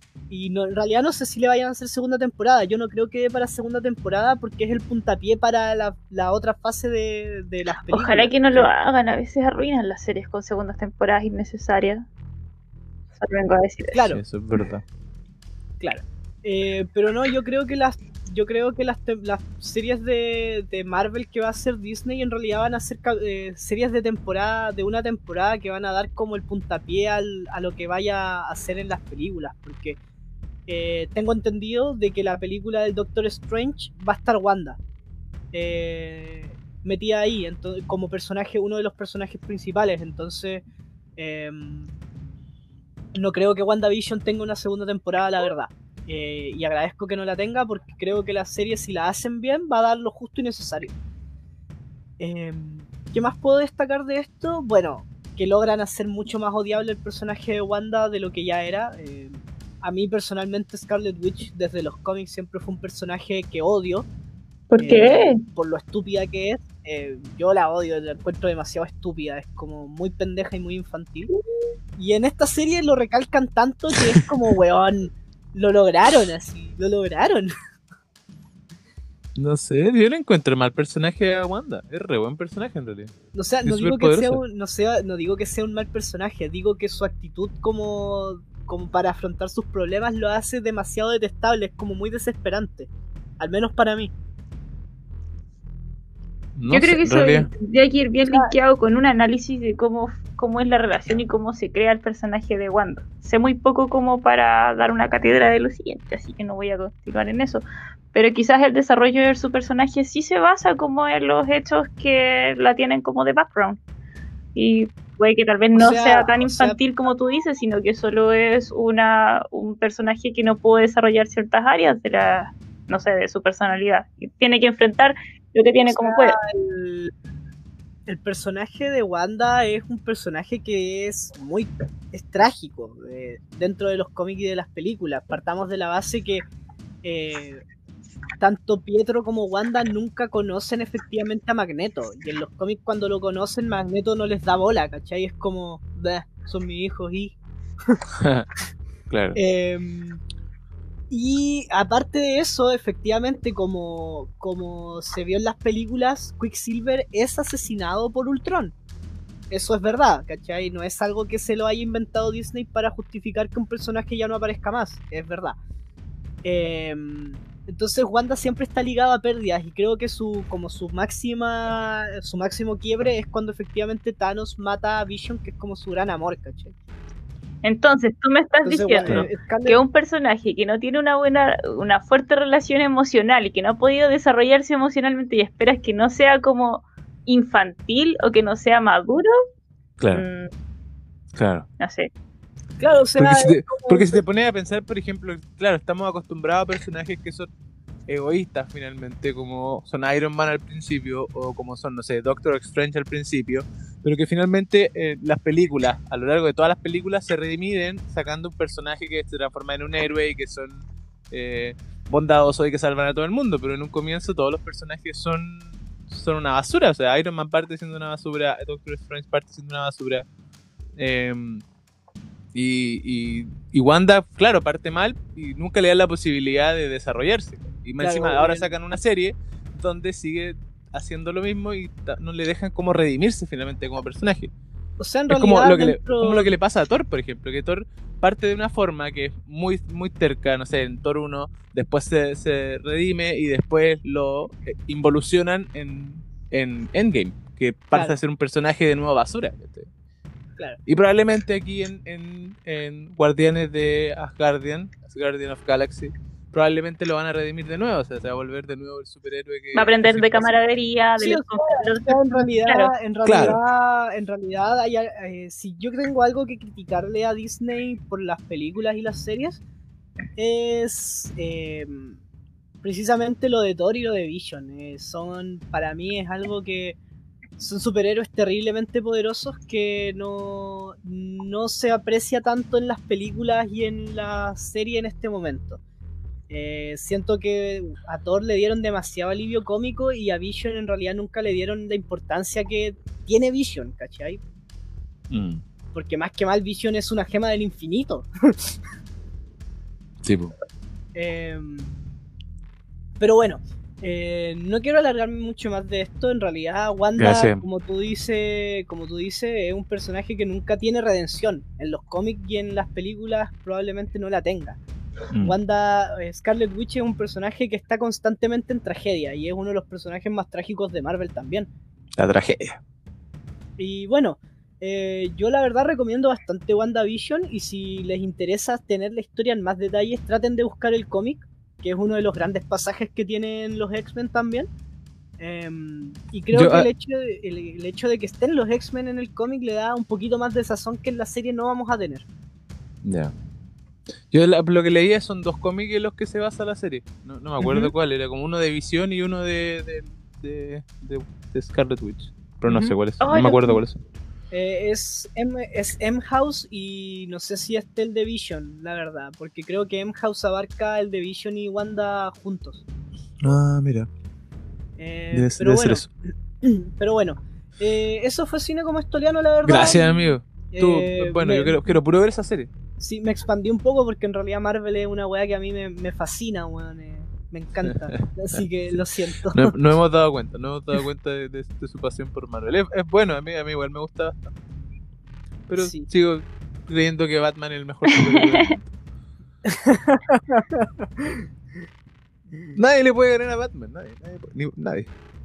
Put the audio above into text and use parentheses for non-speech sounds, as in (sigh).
y no, en realidad no sé si le vayan a hacer segunda temporada. Yo no creo que dé para segunda temporada porque es el puntapié para la, la otra fase de, de las películas. Ojalá que no lo hagan, a veces arruinan las series con segundas temporadas innecesarias. Solo vengo a decir eso. Claro, Sí, eso es verdad. claro. Eh, pero no, yo creo que las yo creo que las, las series de, Marvel que va a hacer Disney en realidad van a ser eh, series de temporada, de una temporada que van a dar como el puntapié al- a lo que vaya a hacer en las películas. Porque eh, tengo entendido de que la película del Doctor Strange va a estar Wanda. eh, metida ahí como personaje, uno de los personajes principales. Entonces, em, no creo que WandaVision tenga una segunda temporada, la verdad. Eh, y agradezco que no la tenga porque creo que la serie, si la hacen bien, va a dar lo justo y necesario. Em, ¿Qué más puedo destacar de esto? Bueno, que logran hacer mucho más odiable el personaje de Wanda de lo que ya era. Eh, a mí personalmente Scarlet Witch desde los cómics siempre fue un personaje que odio ¿Por Eh, qué? por lo estúpida que es. Eh, yo la odio, la encuentro demasiado estúpida, es como muy pendeja y muy infantil. Y en esta serie lo recalcan tanto que es como, weón, lo lograron así, lo lograron. (laughs) No sé, yo no encuentro mal personaje a Wanda. Es re buen personaje en realidad. O sea, Es no digo, que sea un, no, sea, no digo que sea un mal personaje, digo que su actitud como como para afrontar sus problemas lo hace demasiado detestable, es como muy desesperante. Al menos para mí. Yo creo que eso tendría que ir bien linkeado con un análisis de cómo, cómo es la relación y cómo se crea el personaje de Wanda. Sé muy poco como para dar una cátedra de lo siguiente, así que no voy a continuar en eso. Pero quizás el desarrollo de su personaje sí se basa como en los hechos que la tienen como de background. Y puede que tal vez no sea, tan infantil como tú dices, sino que solo es una, un personaje que no puede desarrollar ciertas áreas de la, no sé, de su personalidad. Tiene que enfrentar lo que tiene como puede. El, personaje de Wanda es un personaje que es muy es trágico eh, dentro de los cómics y de las películas. Partamos de la base que eh, tanto Pietro como Wanda nunca conocen efectivamente a Magneto. Y en los cómics cuando lo conocen, Magneto no les da bola, ¿cachai? Es como, son mis hijos y... (laughs) claro. Em, y aparte de eso, efectivamente, como, como se vio en las películas, Quicksilver es asesinado por Ultron. Eso es verdad, ¿cachai? No es algo que se lo haya inventado Disney para justificar que un personaje ya no aparezca más, es verdad. Em, entonces Wanda siempre está ligada a pérdidas y creo que su como su máxima su máximo quiebre es cuando efectivamente Thanos mata a Vision, que es como su gran amor, ¿cachai? Entonces, tú me estás diciendo que un personaje que no tiene una buena, una fuerte relación emocional y que no ha podido desarrollarse emocionalmente y esperas que no sea como infantil o que no sea maduro. Claro. Mm, claro. No sé. Claro, o sea, porque, si te, porque si te pones a pensar, por ejemplo, claro, estamos acostumbrados a personajes que son egoístas finalmente, como son Iron Man al principio, o como son, no sé, Doctor Strange al principio, pero que finalmente eh, las películas, a lo largo de todas las películas, se redimiden sacando un personaje que se transforma en un héroe y que son eh, bondadosos y que salvan a todo el mundo, pero en un comienzo todos los personajes son, son una basura, o sea, Iron Man parte siendo una basura, Doctor Strange parte siendo una basura. Em, y, y, Wanda, claro, parte mal y nunca le da la posibilidad de desarrollarse. Y más encima ahora sacan una serie donde sigue haciendo lo mismo y no le dejan como redimirse finalmente como personaje. O sea, en es realidad como lo, que le, como lo que le pasa a Thor, por ejemplo, que Thor parte de una forma que es muy, muy terca, no sé, en Thor 1, después se, se redime y después lo eh, involucionan en, en Endgame, que pasa a ser un personaje de nuevo basura. Claro. Y probablemente aquí en, en, en Guardianes de Asgardian, Asgardian of Galaxy, probablemente lo van a redimir de nuevo, o sea, se va a volver de nuevo el superhéroe que... Va a aprender de camaradería, de en realidad, en realidad, en realidad eh, si yo tengo algo que criticarle a Disney por las películas y las series, es eh, precisamente lo de Thor y lo de Vision. Eh, son, para mí es algo que son superhéroes terriblemente poderosos que no, no se aprecia tanto en las películas y en la serie en este momento. Eh, siento que a Thor le dieron demasiado alivio cómico y a Vision en realidad nunca le dieron la importancia que tiene Vision, ¿cachai? Mm. Porque más que mal Vision es una gema del infinito. sí, em, pero bueno, eh, no quiero alargarme mucho más de esto. En realidad, Wanda, como tú dices, como tú dices, es un personaje que nunca tiene redención. En los cómics y en las películas probablemente no la tenga. Mm. Wanda, eh, Scarlet Witch es un personaje que está constantemente en tragedia y es uno de los personajes más trágicos de Marvel también. La tragedia. Y bueno, eh, yo la verdad recomiendo bastante WandaVision y si les interesa tener la historia en más detalles, traten de buscar el cómic, que es uno de los grandes pasajes que tienen los X-Men también. Em, y creo que el, ah, hecho de, el, hecho de que estén los X-Men en el cómic le da un poquito más de sazón que en la serie no vamos a tener. Ya. Yo lo que leía son dos cómics en los que se basa la serie. No, me acuerdo cuál, era como uno de Visión y uno de, de, de, Scarlet Witch. Pero no sé cuáles no me acuerdo cuáles son. Eh, es, M, es M-House y no sé si es el de Vision, la verdad, porque creo que M-House abarca el de Vision y Wanda juntos. Ah, mira. Eh, debe, pero, bueno, ser eso. (clears throat) pero bueno, eh, eso fue cine como estoliano, la verdad. Gracias, amigo. Tú, bueno, yo quiero, quiero puro ver esa serie sí, me expandí un poco porque en realidad Marvel es una weá que a mí me, fascina, weón. Eh, me encanta. (laughs) Así que lo siento. No, hemos dado cuenta, no hemos dado cuenta de, su pasión por Marvel. Es, bueno, a mí, a mí igual me gusta bastante. Pero sigo, creyendo que Batman es el mejor. (laughs) Nadie le puede ganar a Batman, nadie. Nadie. ni- nadie.